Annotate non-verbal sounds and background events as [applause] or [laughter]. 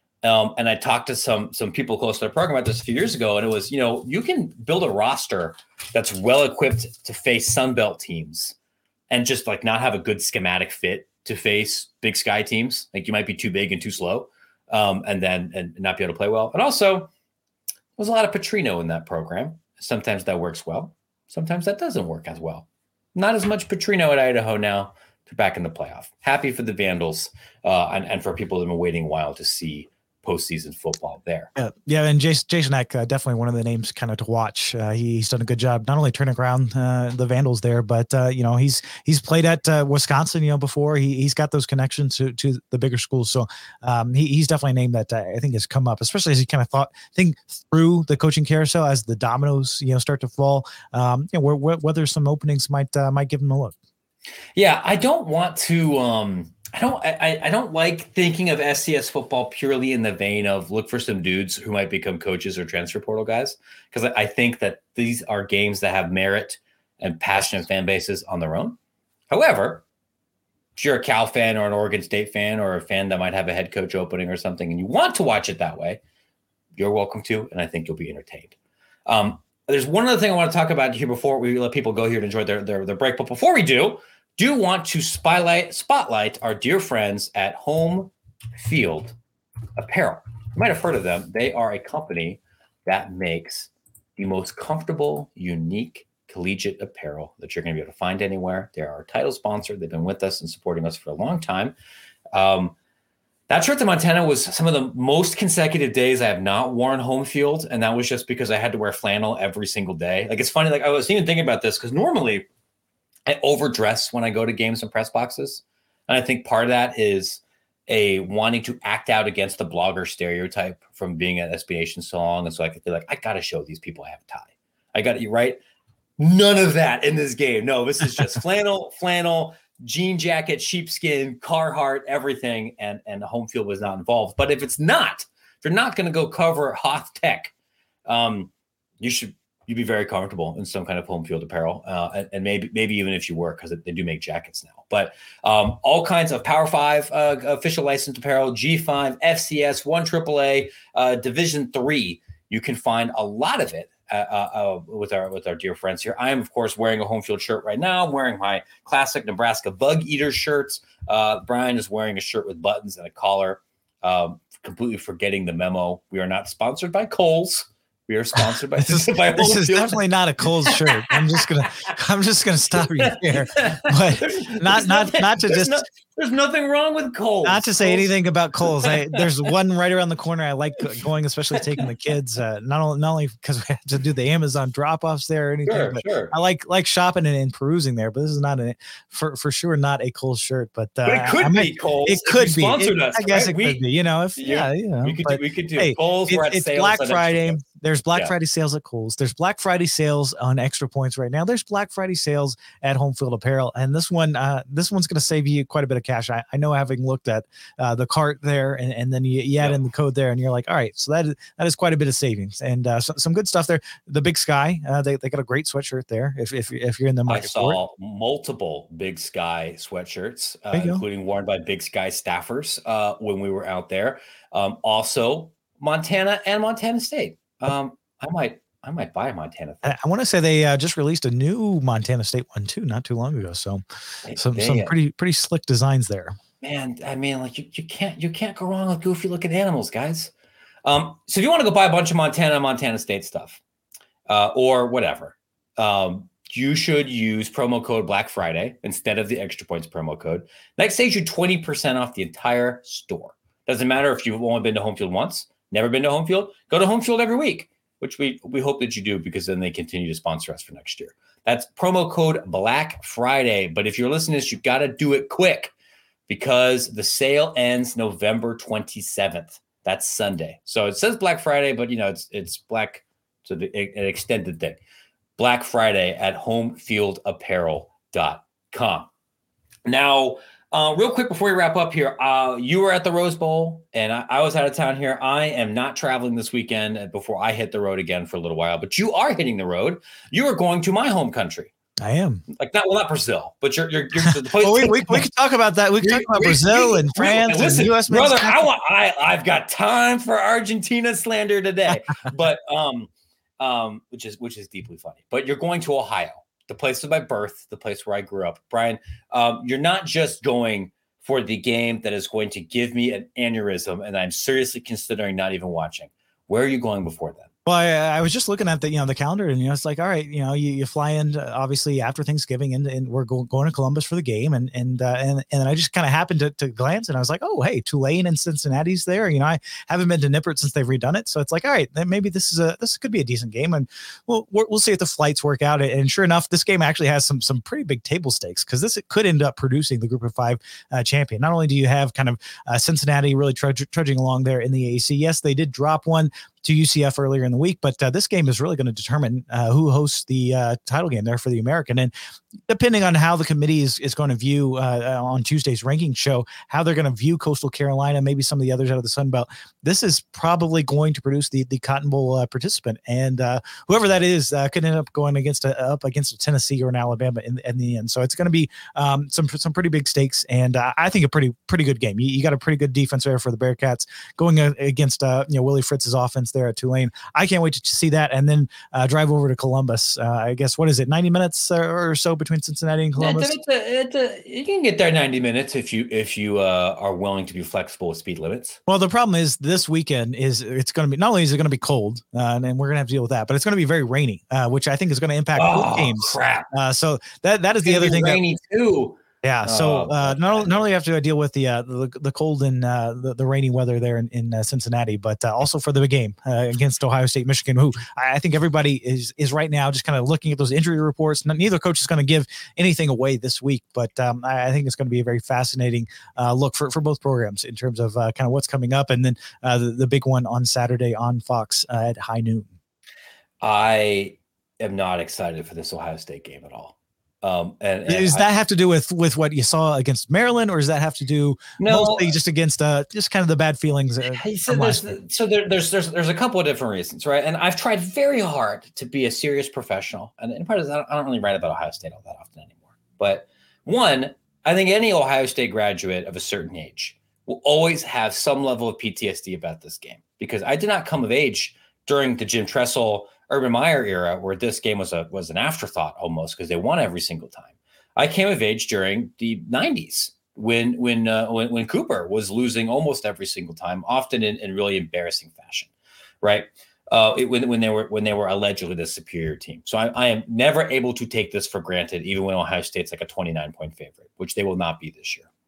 Um, and I talked to some some people close to the program about this a few years ago, and it was, you know, you can build a roster that's well equipped to face Sunbelt teams, and just like not have a good schematic fit to face Big Sky teams. Like you might be too big and too slow, um, and then and not be able to play well. And also, there's a lot of Petrino in that program. Sometimes that works well. Sometimes that doesn't work as well. Not as much Petrino at Idaho now. They're back in the playoff. Happy for the Vandals uh, and, and for people that have been waiting a while to see postseason football there. Yeah, yeah, and Jason Jason Eck, uh, definitely one of the names kind of to watch. Uh, he, he's done a good job not only turning around uh, the Vandals there, but uh, you know he's he's played at uh, Wisconsin, you know, before. He he's got those connections to to the bigger schools, so um, he, he's definitely a name that uh, I think has come up, especially as he kind of thought think through the coaching carousel as the dominoes you know start to fall. Um, you know, where, where, whether some openings might might give him a look. Yeah, I don't want to. Um I don't I, I don't like thinking of FCS football purely in the vein of look for some dudes who might become coaches or transfer portal guys because I, I think that these are games that have merit and passionate fan bases on their own. However, if you're a Cal fan or an Oregon State fan or a fan that might have a head coach opening or something and you want to watch it that way, you're welcome to, and I think you'll be entertained. Um, there's one other thing I want to talk about here before we let people go here to enjoy their, their, their break. But before we do, do want to spotlight spotlight our dear friends at Home Field Apparel. You might have heard of them. They are a company that makes the most comfortable, unique collegiate apparel that you're going to be able to find anywhere. They're our title sponsor. They've been with us and supporting us for a long time. Um, that trip to Montana was some of the most consecutive days I have not worn home field. And that was just because I had to wear flannel every single day. Like it's funny, like I was even thinking about this because normally I overdress when I go to games and press boxes. And I think part of that is a wanting to act out against the blogger stereotype from being at SB Nation so long. And so I could feel like, I got to show these people I have a tie. I got you right. None of that in this game. No, this is just [laughs] flannel, flannel, jean jacket, sheepskin, Carhartt, everything. And, and home field was not involved. But if it's not, if you're not going to go cover Hoth Tech, um, you should you'd be very comfortable in some kind of home field apparel, uh, and, and, maybe maybe even if you were, because they do make jackets now. But um, all kinds of Power Five uh, official licensed apparel, G5, FCS, one AAA, uh, Division Three. You can find a lot of it uh, uh, uh, with our with our dear friends here. I am of course wearing a home field shirt right now. I'm wearing my classic Nebraska Bug Eater shirts. Brian is wearing a shirt with buttons and a collar. Um, completely forgetting the memo. We are not sponsored by Kohl's. We are sponsored by [laughs] this. Is, [laughs] by this is definitely not a Kohl's shirt. I'm just gonna [laughs] I'm just gonna stop you here. But not not nothing, not to just no, there's nothing wrong with Kohl's. Not to say Kohl's. anything about Kohl's. I, there's one right around the corner. I like going, especially taking the kids. Uh, not only not only because we have to do the Amazon drop offs there or anything, sure, but sure. I like like shopping and, and, perusing there. But this is not a for for sure not a Kohl's shirt. But, uh, but it could be Kohl's. It could be. It, us, I guess right? it we, could be. You know, if yeah, yeah you know, we could do, we could do hey. It, it's Black Friday. There's Black yeah. Friday sales at Kohl's. There's Black Friday sales on extra points right now. There's Black Friday sales at Home Field Apparel, and this one, uh, this one's going to save you quite a bit of cash. I, I know having looked at uh, the cart there, and, and then you, you add in the code there, and you're like, all right, so that is, that is quite a bit of savings and uh, so, some good stuff there. The Big Sky, uh, they, they got a great sweatshirt there. If if, if you're in the market, I saw multiple Big Sky sweatshirts, uh, including worn by Big Sky staffers uh, when we were out there. Um, also, Montana and Montana State. Um, I might I might buy a Montana. I, I want to say they uh, just released a new Montana State one too, not too long ago. So some they, some pretty pretty slick designs there. Man, I mean, like you, you can't you can't go wrong with goofy looking animals, guys. Um, so if you want to go buy a bunch of Montana Montana State stuff, uh, or whatever, um, you should use promo code Black Friday instead of the extra points promo code. That saves you twenty percent off the entire store. Doesn't matter if you've only been to home field once, never been to home field, go to home field every week which we we hope that you do because then they continue to sponsor us for next year. That's promo code Black Friday. But if you're listening to this, you've got to do it quick because the sale ends November 27th. That's Sunday. So it says Black Friday, but you know it's it's black so an extended thing. Black Friday at homefieldapparel.com. Now, Uh, real quick before we wrap up here, uh, you were at the Rose Bowl, and I, I, was out of town here. I am not traveling this weekend uh, before I hit the road again for a little while. But you are hitting the road. You are going to my home country. I am like not well, not Brazil, but you're you're. you're the [laughs] place well, we, we, we can talk about that. We can talk about we, Brazil we, and France listen, and U.S. Brother, I want I I've got time for Argentina slander today, [laughs] but um um which is which is deeply funny. But you're going to Ohio the place of my birth, the place where I grew up. Brian, um, you're not just going for the game that is going to give me an aneurysm, and I'm seriously considering not even watching. Where are you going before then? Well, I, I, was just looking at the you know the calendar, and you know it's like, all right, you know, you, you fly in uh, obviously after Thanksgiving, and, and we're go- going to Columbus for the game, and and uh, and and I just kind of happened to, to glance, and I was like, oh, hey, Tulane and Cincinnati's there. You know, I haven't been to Nippert since they've redone it, so it's like, all right, maybe this is a this could be a decent game, and we'll we'll see if the flights work out. And sure enough, this game actually has some some pretty big table stakes because this could end up producing the Group of Five uh, champion. Not only do you have kind of uh, Cincinnati really trudging along there in the AC, yes, they did drop one to UCF earlier in the week. But uh, this game is really going to determine uh, who hosts the uh, title game there for the American. And depending on how the committee is, is going to view uh, on Tuesday's ranking show, how they're going to view Coastal Carolina, maybe some of the others out of the Sun Belt, this is probably going to produce the the Cotton Bowl uh, participant. And uh, whoever that is could end up going against a, up against a Tennessee or an Alabama in, in the end. So it's going to be um, some some pretty big stakes, and I think a pretty pretty good game. You, you, got a pretty good defense there for the Bearcats going against you know Willie Fritz's offense there at Tulane. I can't wait to see that, and then uh, drive over to Columbus. Uh, I guess what is it, ninety minutes or so between Cincinnati and Columbus? It's a, it's a, you can get there ninety minutes if you if you uh, are willing to be flexible with speed limits. Well, the problem is this weekend is it's going to be not only is it going to be cold, uh, and we're going to have to deal with that, but it's going to be very rainy, uh, which I think is going to impact oh, games. Crap! Uh, so that that is the other thing. Rainy that, too. Yeah. So oh, uh, not only, not only have to deal with the uh, the, the cold and uh, the, the rainy weather there in, in uh, Cincinnati, but uh, also for the big game uh, against Ohio State, Michigan, who I think everybody is is right now just kind of looking at those injury reports. Neither coach is going to give anything away this week, but um, I, I, think it's going to be a very fascinating look for, for both programs in terms of kind of what's coming up, and then the, the big one on Saturday on Fox at high noon. I am not excited for this Ohio State game at all. Um, and, and does that I, have to do with with what you saw against Maryland, or does that have to do no, mostly just against uh just kind of the bad feelings? Uh, so there's, so there, there's there's there's a couple of different reasons, right? And I've tried very hard to be a serious professional, and, and part of that, I don't really write about Ohio State all that often anymore. But one, I think any Ohio State graduate of a certain age will always have some level of PTSD about this game because I did not come of age during the Jim Tressel Urban Meyer era, where this game was a was an afterthought almost because they won every single time. I came of age during the '90s when when uh, when, when Cooper was losing almost every single time, often in, in really embarrassing fashion, right? Uh, it, when when they were when they were allegedly the superior team. So I, I am never able to take this for granted, even when Ohio State's like a 29 point favorite, which they will not be this year.